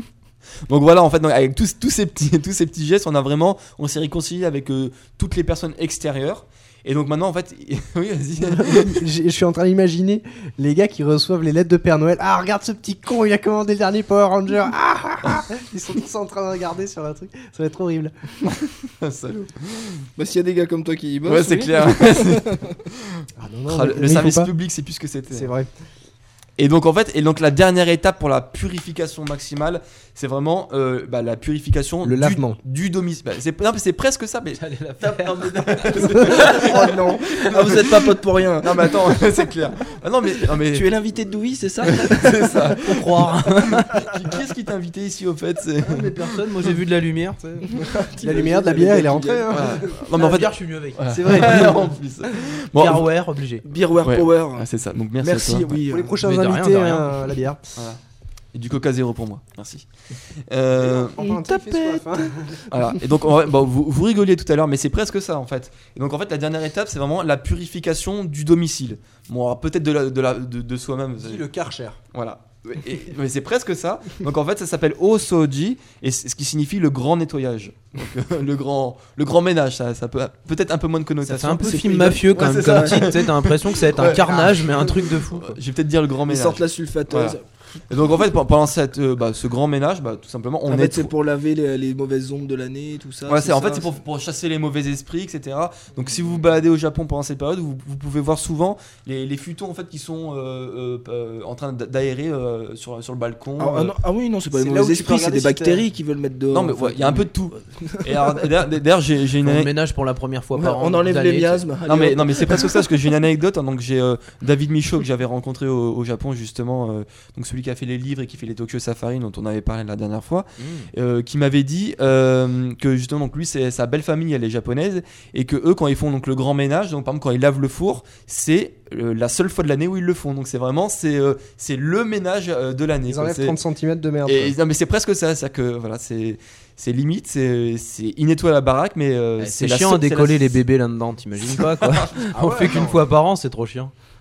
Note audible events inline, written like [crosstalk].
Donc voilà, en fait, donc, avec tous, tous, ces petits, [laughs] tous ces petits gestes, on a vraiment, on s'est réconcilié avec euh, toutes les personnes extérieures. Et donc maintenant, en fait, [laughs] oui, vas-y. J'ai- Je suis en train d'imaginer les gars qui reçoivent les lettres de Père Noël. Ah, regarde ce petit con, il a commandé le dernier Power Ranger. Ah, ah, [laughs] ah. Ils sont tous en train de regarder sur un truc. Ça va être horrible. Un salaud. Bah, s'il y a des gars comme toi qui y bossent. ouais, c'est oui. clair. [laughs] [laughs] Ah, non, non, Ah, le- mais- mais le il faut service pas. public, c'est plus ce que c'était. C'est vrai. Et donc en fait, et donc la dernière étape pour la purification maximale, c'est vraiment euh, bah, la purification Le du, lavement. du domicile. Bah, c'est non, mais c'est presque ça, [laughs] mais Allez, la faire. Oh non. Ah, vous êtes pas potes pour [laughs] rien. non mais attends, [laughs] c'est clair. Ah, non mais non mais Tu es l'invité de Douy, c'est ça c'est ça. Faut croire. Qui, qui est-ce qui t'a invité ici au fait [laughs] C'est- Mais personne, moi j'ai vu de la lumière. tu sais. La lumière de la bière, il est rentré. hein. voilà. Non mais en La fait, bière, je suis mieux avec. voilà. C'est [laughs] vrai. en plus. Bon, Carware, obligé. Beerware Ouais. Power. ah, c'est ça. Donc merci. Merci, à toi. oui. Pour euh, les prochains Mais de rien, invités, de rien. euh, la bière. Et du Coca Zéro pour moi. Merci. Euh, Prends pas un petit fais soif, hein. Voilà. Et donc, en vrai, bon, vous, vous rigoliez tout à l'heure, mais c'est presque ça en fait. Et donc, en fait, la dernière étape, c'est vraiment la purification du domicile. Bon, alors, peut-être de, la- de, la- de, de soi-même. Karcher. Voilà. Et- mais c'est presque ça. Donc, en fait, ça s'appelle Osoji, et c'est- ce qui signifie le grand nettoyage. Donc, euh, le, grand, le grand ménage, ça, ça peut peut-être un peu moins de Ça fait connotation. un peu C'est film plus- mafieux quand Ouais, même c'est ça. comme titre. tu sais, T'as l'impression que ça va être un Ouais. carnage, mais un truc de fou. quoi. Euh, Je vais peut-être dire le grand Ils ménage. sortent la sulfateuse. Et donc, en fait, pe- pendant cette, euh, bah, ce grand ménage, bah, tout simplement, Ah on en est. fait, c'est pour laver les, les mauvaises ondes de l'année, tout ça. Voilà, c'est- en ça, fait, c'est pour, pour chasser les mauvais esprits, etc. Donc, si vous vous baladez au Japon pendant cette période, vous, vous pouvez voir souvent les, les futons en fait, qui sont euh, euh, euh, en train d'a- d'aérer euh, sur, sur le balcon. Ah, ah euh. non, ah oui, non, c'est pas C'est des là où mauvais tu peux esprits, c'est regarder des si t'as- bactéries qui veulent mettre dehors. Non, mais en fait. ouais, il y a un peu de tout. Et alors, d'ailleurs, d'ailleurs, j'ai j'ai une On ane- ménage pour la première fois Ouais, par an. on enlève les d'année, tu sais. miasmes. Non allez, mais, hop. non mais c'est presque ça parce que [laughs] j'ai une anecdote hein, donc j'ai euh, David Michaud que j'avais rencontré au, au Japon justement euh, donc celui qui a fait les livres et qui fait les Tokyo Safari dont on avait parlé la dernière fois Hmm. euh, qui m'avait dit euh, que justement donc lui c'est sa belle famille elle est japonaise et que eux quand ils font donc le grand ménage donc par exemple quand ils lavent le four c'est euh, la seule fois de l'année où ils le font donc c'est vraiment c'est euh, c'est le ménage euh, de l'année Ils quoi. enlèvent C'est- 30 cm de merde. et, non mais c'est presque ça, c'est que voilà c'est c'est limite c'est c'est ils nettoient la baraque mais euh, Eh, C'est la chiant seule- à c'est la- décoller les bébés là-dedans, t'imagines pas quoi On fait qu'une fois par an, c'est trop chiant.